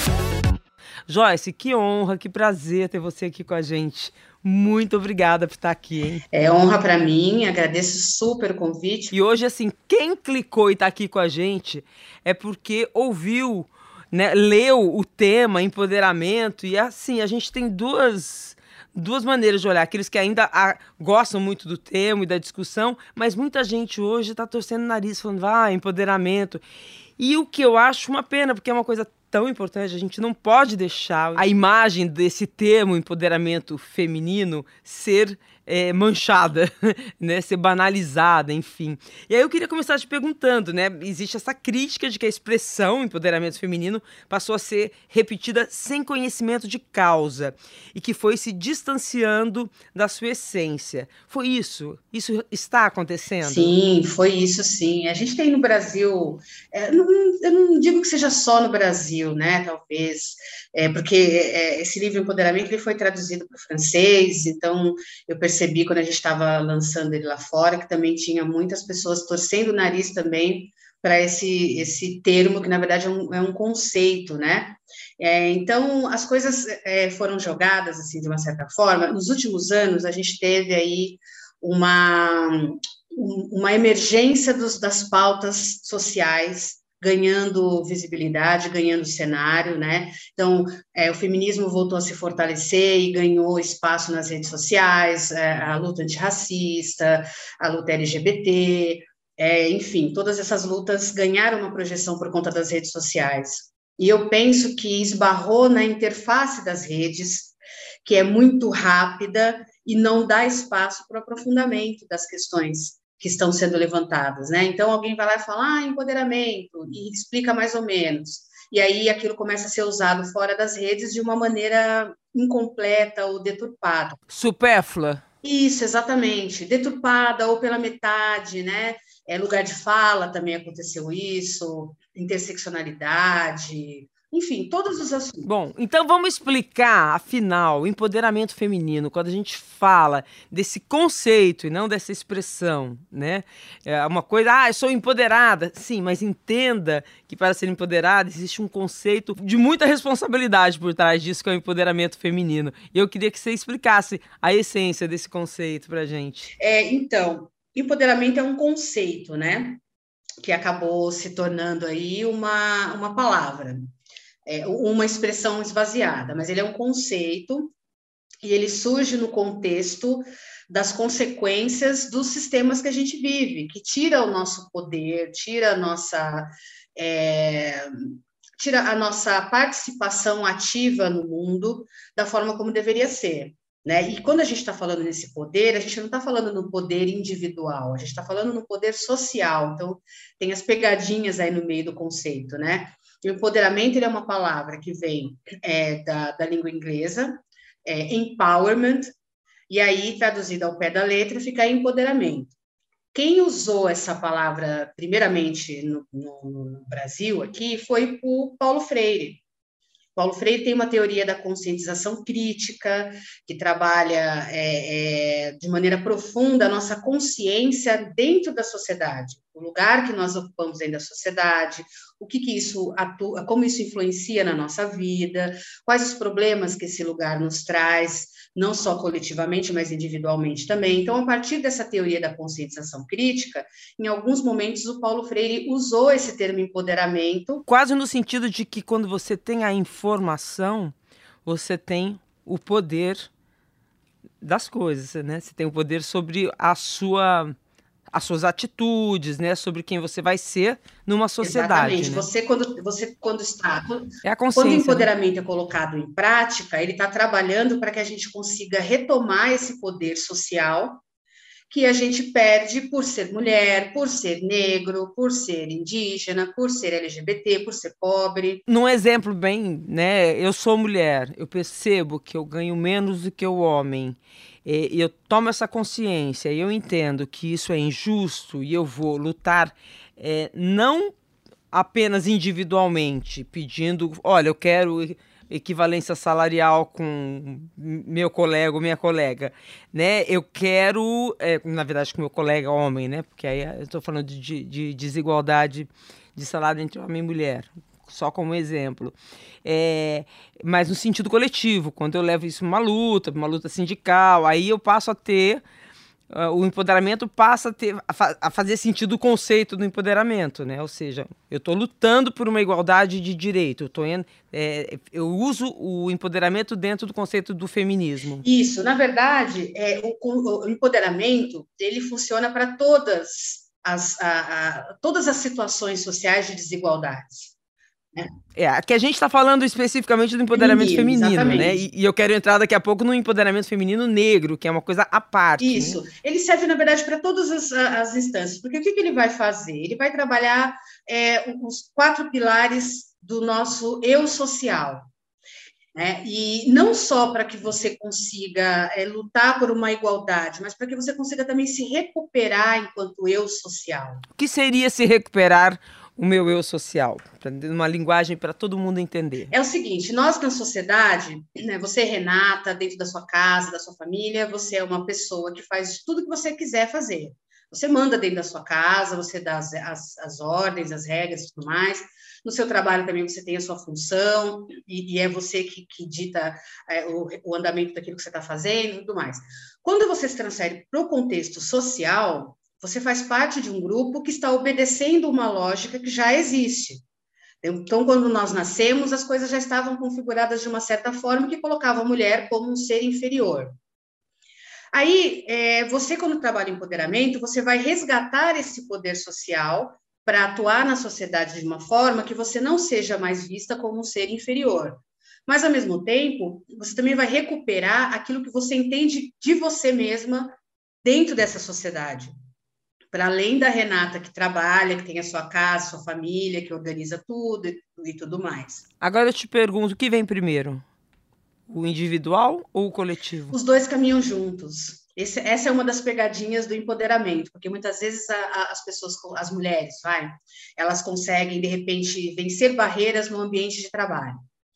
Joyce, que honra, que prazer ter você aqui com a gente. Muito obrigada por estar aqui, hein? É honra para mim, agradeço super o convite. E hoje, assim, quem clicou e está aqui com a gente é porque ouviu, né, leu o tema empoderamento e assim, a gente tem duas duas maneiras de olhar. Aqueles que ainda a, gostam muito do tema e da discussão, mas muita gente hoje está torcendo o nariz, falando, ah, empoderamento. E o que eu acho uma pena, porque é uma coisa tão importante, a gente não pode deixar a imagem desse termo empoderamento feminino ser é, manchada, né, ser banalizada, enfim. E aí eu queria começar te perguntando, né, existe essa crítica de que a expressão empoderamento feminino passou a ser repetida sem conhecimento de causa e que foi se distanciando da sua essência. Foi isso? Isso está acontecendo? Sim, foi isso sim. A gente tem no Brasil, é, não, eu não digo que seja só no Brasil, né, talvez, é, porque é, esse livro Empoderamento ele foi traduzido para o francês, então eu percebi percebi quando a gente estava lançando ele lá fora que também tinha muitas pessoas torcendo o nariz também para esse, esse termo, que na verdade é um, é um conceito, né? É, então, as coisas é, foram jogadas, assim, de uma certa forma. Nos últimos anos, a gente teve aí uma, uma emergência dos, das pautas sociais ganhando visibilidade, ganhando cenário, né? Então, é, o feminismo voltou a se fortalecer e ganhou espaço nas redes sociais, é, a luta antirracista, a luta LGBT, é, enfim, todas essas lutas ganharam uma projeção por conta das redes sociais. E eu penso que esbarrou na interface das redes, que é muito rápida e não dá espaço para o aprofundamento das questões que estão sendo levantadas, né? Então alguém vai lá e fala, ah, empoderamento, e explica mais ou menos. E aí aquilo começa a ser usado fora das redes de uma maneira incompleta ou deturpada. Supérflua. Isso, exatamente. Deturpada ou pela metade, né? É lugar de fala também aconteceu isso, interseccionalidade, enfim, todos os assuntos. Bom, então vamos explicar, afinal, o empoderamento feminino, quando a gente fala desse conceito e não dessa expressão, né? É uma coisa, ah, eu sou empoderada. Sim, mas entenda que para ser empoderada existe um conceito de muita responsabilidade por trás disso, que é o empoderamento feminino. E eu queria que você explicasse a essência desse conceito pra gente. É, então, empoderamento é um conceito, né? Que acabou se tornando aí uma, uma palavra é, uma expressão esvaziada, mas ele é um conceito e ele surge no contexto das consequências dos sistemas que a gente vive, que tira o nosso poder, tira a nossa é, tira a nossa participação ativa no mundo da forma como deveria ser. Né? E quando a gente está falando nesse poder, a gente não está falando no poder individual, a gente está falando no poder social. Então, tem as pegadinhas aí no meio do conceito, né? O empoderamento é uma palavra que vem é, da, da língua inglesa, é, empowerment, e aí, traduzida ao pé da letra, fica empoderamento. Quem usou essa palavra, primeiramente, no, no, no Brasil, aqui, foi o Paulo Freire. Paulo Freire tem uma teoria da conscientização crítica, que trabalha é, é, de maneira profunda a nossa consciência dentro da sociedade, o lugar que nós ocupamos dentro da sociedade, o que, que isso atua, como isso influencia na nossa vida, quais os problemas que esse lugar nos traz, não só coletivamente, mas individualmente também. Então, a partir dessa teoria da conscientização crítica, em alguns momentos o Paulo Freire usou esse termo empoderamento. Quase no sentido de que quando você tem a informação, você tem o poder das coisas, né? Você tem o poder sobre a sua as suas atitudes, né, sobre quem você vai ser numa sociedade. Exatamente. Né? Você quando você quando está é a quando o né? empoderamento né? é colocado em prática, ele está trabalhando para que a gente consiga retomar esse poder social que a gente perde por ser mulher, por ser negro, por ser indígena, por ser LGBT, por ser pobre. Num exemplo bem, né? Eu sou mulher, eu percebo que eu ganho menos do que o homem. E eu tomo essa consciência e eu entendo que isso é injusto e eu vou lutar é, não apenas individualmente, pedindo, olha, eu quero equivalência salarial com meu colega ou minha colega, né? Eu quero, é, na verdade, com meu colega homem, né? Porque aí eu estou falando de, de, desigualdade de salário entre homem e mulher, só como exemplo. É, mas no sentido coletivo, quando eu levo isso uma luta, uma luta sindical, aí eu passo a ter uh, o empoderamento passa a, ter, a, fa a, fazer sentido o conceito do empoderamento, né? Ou seja, eu estou lutando por uma igualdade de direito, eu, tô em, é, eu uso o empoderamento dentro do conceito do feminismo. Isso, na verdade, é, o, o empoderamento ele funciona para todas as, a, todas as situações sociais de desigualdades. É, aqui a gente está falando especificamente do empoderamento feminino, né? exatamente. né? E, e, eu quero entrar daqui a pouco no empoderamento feminino negro, que é uma coisa à parte. Né? Isso. Né? Ele serve, na verdade, para todas as, as, instâncias, porque o que, que, ele vai fazer? Ele vai trabalhar é, os quatro pilares do nosso eu social. Né? E não só para que você consiga é, lutar por uma igualdade, mas para que você consiga também se recuperar enquanto eu social. O que seria se recuperar o meu eu social, uma linguagem para todo mundo entender? É o seguinte, nós na sociedade, né, você Renata, dentro da sua casa, da sua família, você é uma pessoa que faz tudo que você quiser fazer. Você manda dentro da sua casa, você dá as, as, as ordens, as regras e tudo mais. No seu trabalho também você tem a sua função, e, e é você que, que dita é, o, o andamento daquilo que você está fazendo e tudo mais. Quando você se transfere para o contexto social, você faz parte de um grupo que está obedecendo uma lógica que já existe. Então, quando nós nascemos, as coisas já estavam configuradas de uma certa forma que colocava a mulher como um ser inferior. Aí, é, você, quando trabalha em empoderamento, você vai resgatar esse poder social para atuar na sociedade de uma forma que você não seja mais vista como um ser inferior. Mas, ao mesmo tempo, você também vai recuperar aquilo que você entende de você mesma dentro dessa sociedade para além da Renata que trabalha, que tem a sua casa, sua família, que organiza tudo e, e tudo mais. Agora eu te pergunto, o que vem primeiro? O individual ou o coletivo? Os dois caminham juntos. Esse, essa é uma das pegadinhas do empoderamento, porque muitas vezes a, a, as pessoas, as mulheres, vai, elas conseguem de repente vencer barreiras no ambiente de trabalho.